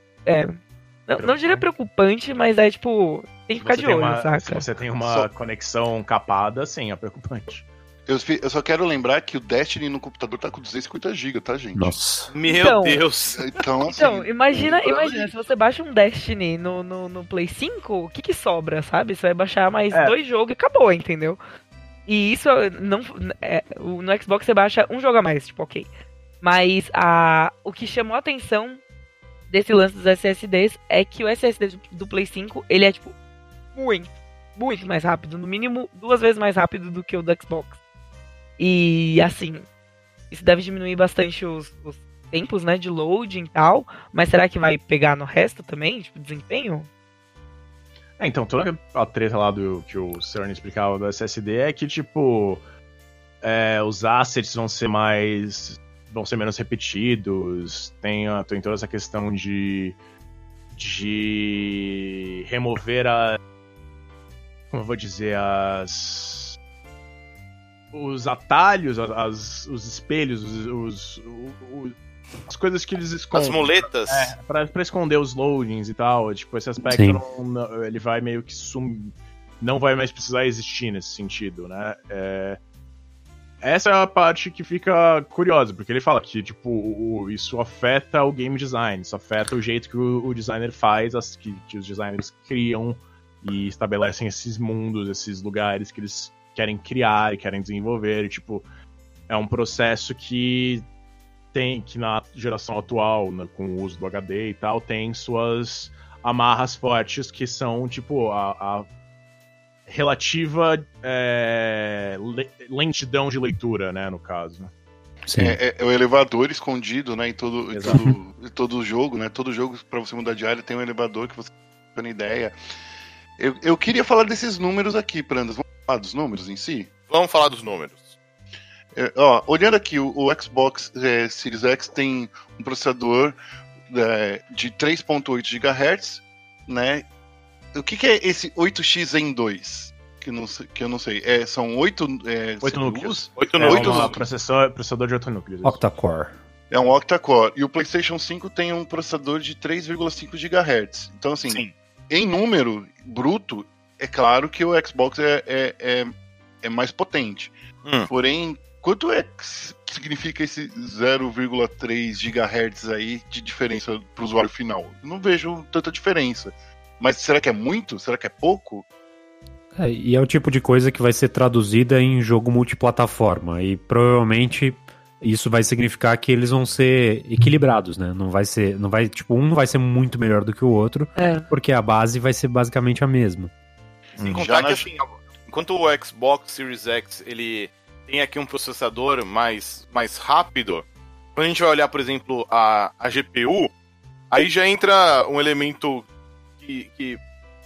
é, não, não diria preocupante, mas é tipo, tem que ficar de olho, uma, saca? Se você tem uma Só... conexão capada, sim, é preocupante. Eu, eu, só quero lembrar que o Destiny no computador tá com 250 GB, tá, gente? Nossa. Meu então, Deus. Então, assim, então imagina, imagina, se você baixa um Destiny no, no, no Play 5, o que que sobra, sabe? Você vai baixar mais é. dois jogos e acabou, entendeu? E isso não. É, no Xbox você baixa um jogo a mais, tipo, ok. Mas a, o que chamou a atenção desse lance dos SSDs é que o SSD do Play 5, ele é, tipo, muito, muito mais rápido. No mínimo, duas vezes mais rápido do que o do Xbox. E assim, isso deve diminuir bastante os, os tempos, né, de loading e tal. Mas será que vai pegar no resto também, tipo, desempenho? É, então, toda a treta lá do que o Cerny explicava do SSD é que, tipo, é, os assets vão ser mais. vão ser menos repetidos. Tem, tem toda essa questão de. de remover a. como eu vou dizer, as os atalhos, as, os espelhos, os, os, os, as coisas que eles escondem. As muletas. É, pra, pra esconder os loadings e tal. Tipo, esse aspecto não, não, ele vai meio que sum, não vai mais precisar existir nesse sentido, né? É, essa é a parte que fica curiosa, porque ele fala que, tipo, o, isso afeta o game design, isso afeta o jeito que o, o designer faz, as, que, que, os designers criam e estabelecem esses mundos, esses lugares que eles querem criar e querem desenvolver. E, tipo, é um processo que tem, que na geração atual, né, com o uso do HD e tal, tem suas amarras fortes que são, tipo, a, a relativa é, lentidão de leitura, né, no caso. É, é, é, o elevador escondido, né, em todo, em todo, em todo jogo, né, todo jogo para você mudar de área tem um elevador que você tem ideia. Eu, eu queria falar desses números aqui, Prandas. Vamos falar dos números em si? Vamos falar dos números. É, ó, olhando aqui, o, o Xbox é, Series X tem um processador é, de 3.8 GHz, né, o que, que é esse 8x em 2? Que, não, que eu não sei. É, são 8, é, 8 núcleos? 8 núcleos. É um processador, processador de 8 núcleos. Octa-core. É um octa-core. E o PlayStation 5 tem um processador de 3,5 GHz. Então, assim, Sim. em número bruto, é claro que o Xbox é, é, é, é mais potente. Hum. Porém, quanto é que significa esse 0,3 GHz aí de diferença para o usuário final? não vejo tanta diferença. Mas será que é muito? Será que é pouco? É, e é o tipo de coisa que vai ser traduzida em jogo multiplataforma. E provavelmente isso vai significar que eles vão ser equilibrados, né? Não vai ser. Não vai, tipo, um não vai ser muito melhor do que o outro, é. porque a base vai ser basicamente a mesma. Sem hum. contar que assim, enquanto o Xbox Series X ele tem aqui um processador mais, mais rápido, quando a gente vai olhar, por exemplo, a, a GPU, aí já entra um elemento que, que,